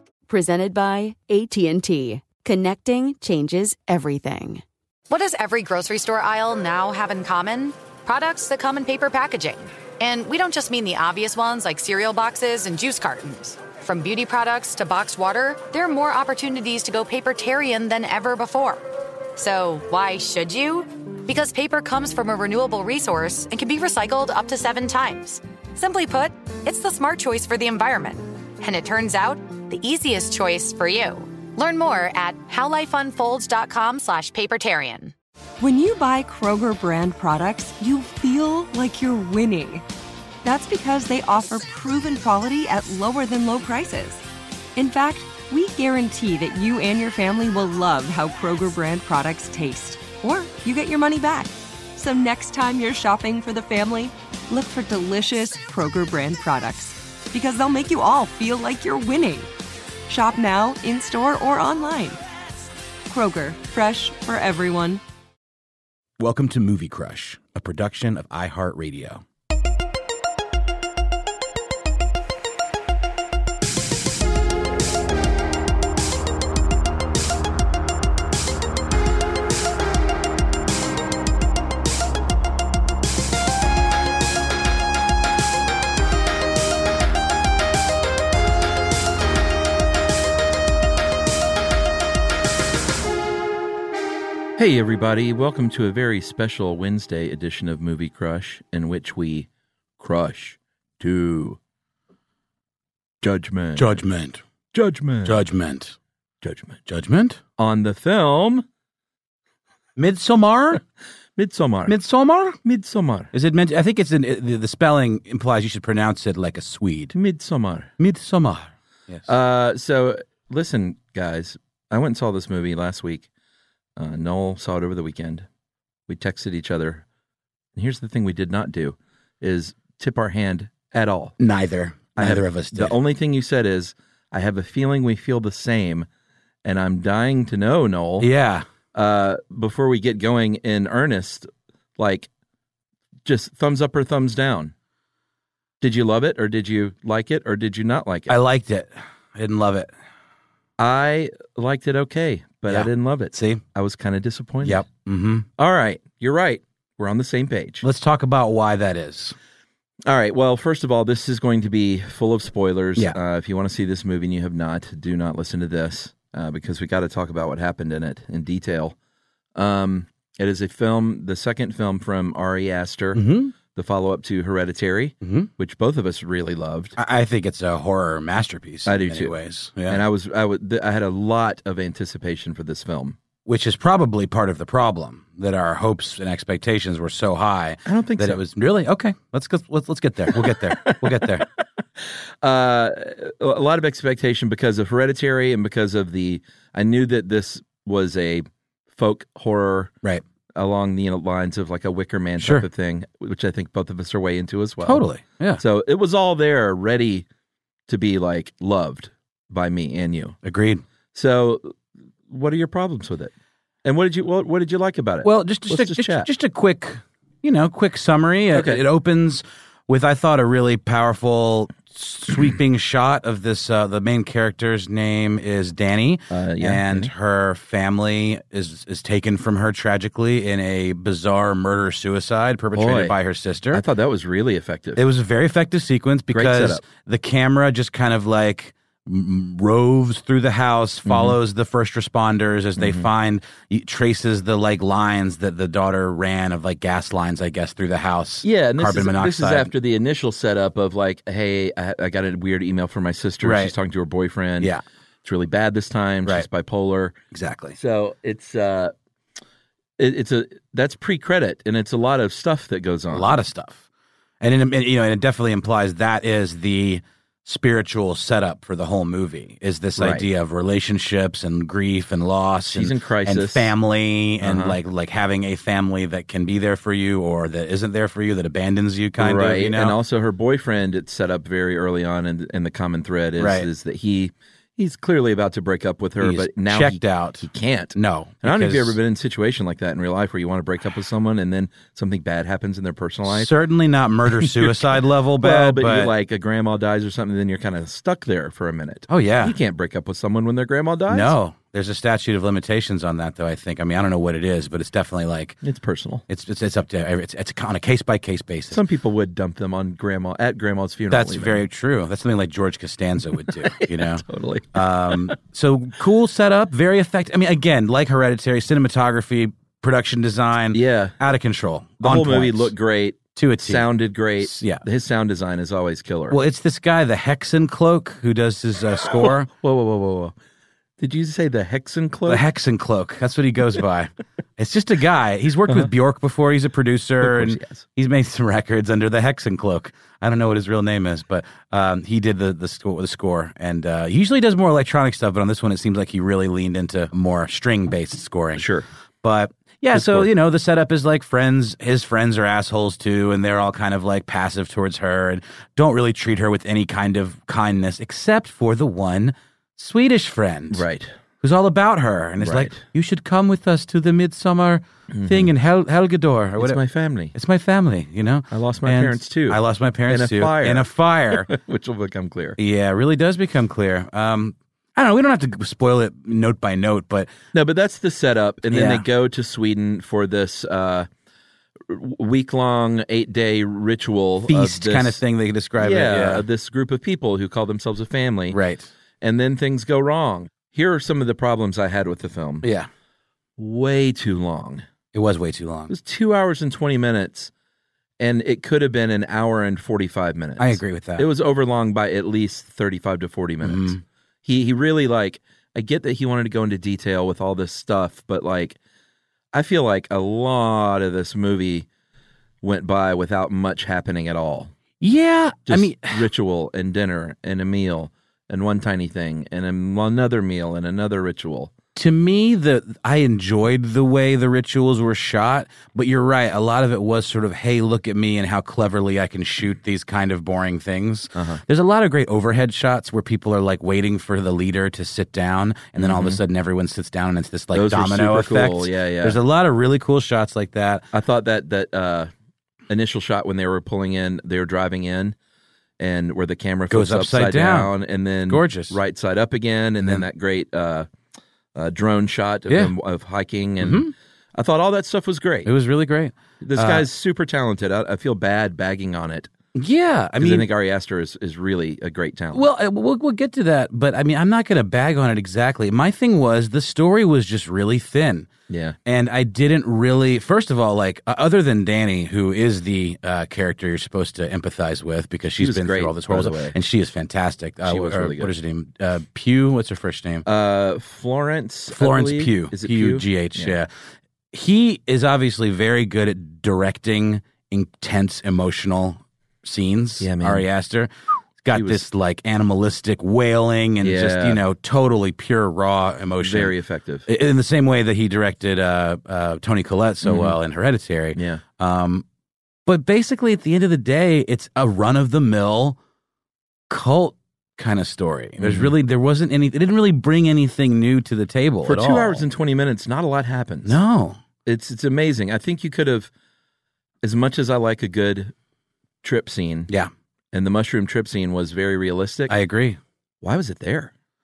Presented by AT&T. Connecting changes everything. What does every grocery store aisle now have in common? Products that come in paper packaging. And we don't just mean the obvious ones like cereal boxes and juice cartons. From beauty products to boxed water, there are more opportunities to go papertarian than ever before. So, why should you? Because paper comes from a renewable resource and can be recycled up to seven times. Simply put, it's the smart choice for the environment. And it turns out, the easiest choice for you. Learn more at howlifeunfolds.com slash papertarian. When you buy Kroger brand products, you feel like you're winning. That's because they offer proven quality at lower than low prices. In fact, we guarantee that you and your family will love how Kroger brand products taste, or you get your money back. So next time you're shopping for the family, look for delicious Kroger brand products because they'll make you all feel like you're winning. Shop now, in store, or online. Kroger, fresh for everyone. Welcome to Movie Crush, a production of iHeartRadio. Hey, everybody, welcome to a very special Wednesday edition of Movie Crush, in which we crush to judgment. Judgment. judgment. Judgment. judgment. Judgment. On the film Midsommar. Midsommar. Midsommar. Midsommar. Is it meant? I think it's in the, the spelling implies you should pronounce it like a Swede. Midsommar. Midsommar. Yes. Uh, so, listen, guys, I went and saw this movie last week. Uh, Noel saw it over the weekend. We texted each other. And here's the thing we did not do is tip our hand at all. neither. I have- Neither of us did. The only thing you said is, I have a feeling we feel the same, and I'm dying to know, Noel. yeah. Uh, before we get going in earnest, like, just thumbs up or thumbs down. Did you love it, or did you like it, or did you not like it? I liked it. I didn't love it. I liked it okay, but I Yeah. didn't love it. See? I was kind of disappointed. Yep. Mm-hmm. All right, you're right. We're on the same page. Let's talk about why that is. All right. Well, first of all, this is going to be full of spoilers. Yeah. Uh, if you want to see this movie and you have not, do not listen to this uh, because we got to talk about what happened in it in detail. Um, it is a film, the second film from Ari Aster, Mm-hmm. the follow up to Hereditary, Mm-hmm. which both of us really loved. I, I think it's a horror masterpiece. I in do many too. Ways. Yeah. And I was, I would, th- I had a lot of anticipation for this film. Which is probably part of the problem that our hopes and expectations were so high I don't think that so. it was really okay. Let's go, let's let's get there. We'll get there. We'll get there. uh, a lot of expectation because of Hereditary and because of the. I knew that this was a folk horror, Right. along the lines of like a Wicker Man Sure. type of thing, which I think both of us are way into as well. Totally. Yeah. So it was all there, ready to be like loved by me and you. Agreed. So, what are your problems with it? And what did you what, what did you like about it? Well, just just Let's a, just just, chat. just a quick, you know, quick summary. It- Okay. It, opens with I thought a really powerful sweeping shot of this uh, the main character's name is Danny Uh, yeah, and Danny. her family is is taken from her tragically in a bizarre murder suicide perpetrated Boy. by her sister. I thought that was really effective. It was a very effective sequence because setup. the camera just kind of like m- roves through the house, Mm-hmm. follows the first responders as they find y- traces the like lines that the daughter ran of like gas lines, I guess, through the house. Yeah, and this carbon is, monoxide. This is after the initial setup of like, hey, I, I got a weird email from my sister. Right. She's talking to her boyfriend. Yeah. it's really bad this time. She's Right. bipolar. exactly. So it's uh, it, it's a that's pre credit, and it's a lot of stuff that goes on. A lot of stuff, and it, it- you know, and it definitely implies that is the spiritual setup for the whole movie is this Right. idea of relationships and grief and loss She's and, in crisis. and family and Uh-huh. like like having a family that can be there for you or that isn't there for you that abandons you kind right. of you know And also her boyfriend, it's set up very early on, and and the common thread is Right. is that he he's clearly about to break up with her, He's but now checked he, out. He can't. no And I don't know if you've because- ever been in a situation like that in real life where you want to break up with someone and then something bad happens in their personal life. Certainly not murder suicide level well, bad, but, but, you're like a grandma dies or something, then you're kind of stuck there for a minute. oh yeah, You can't break up with someone when their grandma dies. no. There's a statute of limitations on that, though. I think. I mean, I don't know what it is, but it's definitely like It's personal. it's it's, it's up to every, it's it's on a case by case basis. Some people would dump them on grandma at grandma's funeral. That's even. very true. That's something like George Costanza would do. You know. totally. um, so cool setup, very effective. I mean, again, like Hereditary, cinematography, production design, Yeah. out of control. The on whole movie points. looked great. to a It T. sounded great. S- yeah. His sound design is always killer. Well, it's this guy, the Hexen Cloak, who does his uh, score. whoa, whoa, whoa, whoa, whoa. Did you say the Hexen Club? The Hexen Cloak. That's what he goes by. it's just a guy. He's worked with Bjork before. He's a producer Uh-huh. Of course and he has. he's made some records under the Hexen Cloak. I don't know what his real name is, but um, he did the the score. The score, and uh, he usually does more electronic stuff, but on this one, it seems like he really leaned into more string based scoring. Sure. But yeah, Good so score. you know the setup is like friends. His friends are assholes too, and they're all kind of like passive towards her and don't really treat her with any kind of kindness, except for the one Swedish friend, Right. who's all about her and is like, Right. Mm-hmm. "You should come with us to the midsummer thing in Hel- Helgador or It's whatever." my family. it's my family, you know. I lost my And parents, too. I lost my parents In a too. fire. In a fire. Which will become clear. yeah, it really does become clear. Um, I don't know. We don't have to spoil it note by note, but No, but that's the setup, and then Yeah. they go to Sweden for this uh, week long, eight day ritual of feast this- kind of thing they describe yeah, it. of this group of people who call themselves a family, Yeah, right. And then things go wrong. Here are some of the problems I had with the film. Yeah, Way too long. it was way too It long. was two hours and twenty minutes, and it could have been an hour and forty five minutes. I agree with that. Mm-hmm. It was overlong by at least 35 to 40 minutes. He he really like I get that he wanted to go into detail with all this stuff, but like I feel like a lot of this movie went by without much happening at all. yeah. Just I mean, ritual and dinner and a meal and one tiny thing and a- another meal and another ritual. to me, the I enjoyed the way the rituals were shot, but you're right. A lot of it was sort of, "Hey, look at me and how cleverly I can shoot these kind of boring things." Uh-huh. There's a lot of great overhead shots where people are like waiting for the leader to sit down, and then all of a sudden everyone sits down, and it's this like Mm-hmm. Those were domino super effect. cool. Yeah, yeah. There's a lot of really cool shots like that. I thought that that uh, initial shot when they were pulling in, they were driving in, and where the camera Goes flips upside down. and then Gorgeous. right side up again, and, then- then, that great uh, uh, drone shot of, Yeah. Mm-hmm. them, of hiking, and I thought all that stuff was great. It was really great. this guy's super talented. I, I feel bad bagging on it. Yeah, I 'cause I, mean, think Ari Aster is, is really a great talent. Well, uh, we'll we'll get to that, but I mean, I'm not going to bag on it exactly. My thing was the story was just really thin. yeah, And I didn't really, first of all, like, uh, other than Danny, who is the uh, character you're supposed to empathize with because she's was been great, through all this by horrible the way. And she is fantastic. Uh, She was or- really good. What is her name? Uh, Pew? What's her first name? uh, Florence I Florence believe? Pugh. Is it Pugh, Pugh? GH, yeah. He is obviously very good at directing intense emotional scenes. Yeah, man. Ari Aster. He's Got He was- this like animalistic wailing and just, Yeah. you know, totally pure raw emotion. very effective. I- in the same way that he directed uh, uh, Tony Collette so Mhm. well in Hereditary. yeah, Um, but basically, at the end of the day, it's a run of the mill cult kind of story. There's Mhm. really there wasn't any. It didn't really bring anything new to the table for at two all. hours and twenty minutes, not a lot happens. no. it's it's amazing. I think you could have, as much as I like a good trip scene, Yeah, and the mushroom trip scene was very realistic. I agree. why was it there?